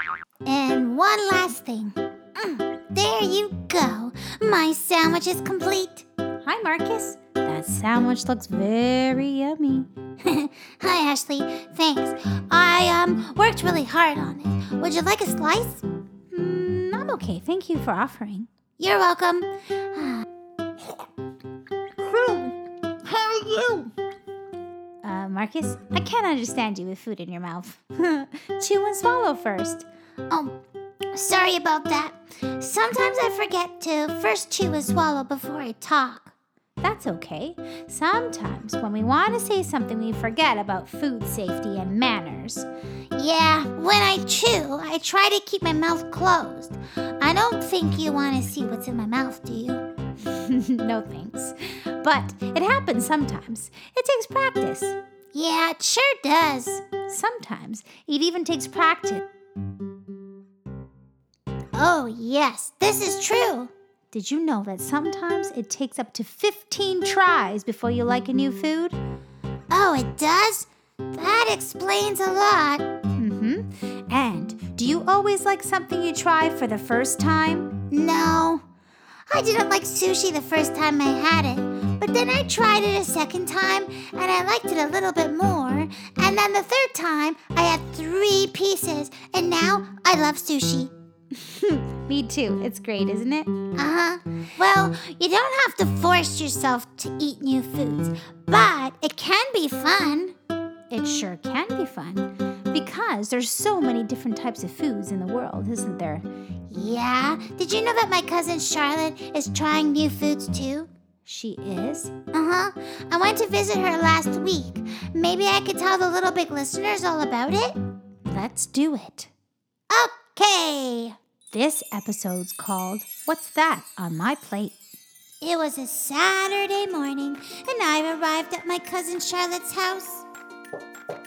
And one last thing. Mm, there you go. My sandwich is complete. Hi, Marcus. That sandwich looks very yummy. Hi, Ashley. Thanks. I um worked really hard on it. Would you like a slice? Mm, I'm okay. Thank you for offering. You're welcome. How are you? Uh, Marcus, I can't understand you with food in your mouth. Chew and swallow first. Oh, sorry about that. Sometimes I forget to first chew and swallow before I talk. That's okay. Sometimes when we want to say something, we forget about food safety and manners. Yeah, when I chew, I try to keep my mouth closed. I don't think you want to see what's in my mouth, do you? no thanks. But it happens sometimes. It takes practice. Yeah, it sure does. Sometimes it even takes practice. Oh, yes, this is true. Did you know that sometimes it takes up to 15 tries before you like a new food? Oh, it does? That explains a lot. Mm-hmm. And do you always like something you try for the first time? No. I didn't like sushi the first time I had it, but then I tried it a second time and I liked it a little bit more. And then the third time, I had three pieces, and now I love sushi. Me too. It's great, isn't it? Uh huh. Well, you don't have to force yourself to eat new foods, but it can be fun. It sure can be fun. Because there's so many different types of foods in the world, isn't there? Yeah. Did you know that my cousin Charlotte is trying new foods too? She is? Uh huh. I went to visit her last week. Maybe I could tell the little big listeners all about it? Let's do it. Okay. This episode's called What's That on My Plate? It was a Saturday morning, and I arrived at my cousin Charlotte's house.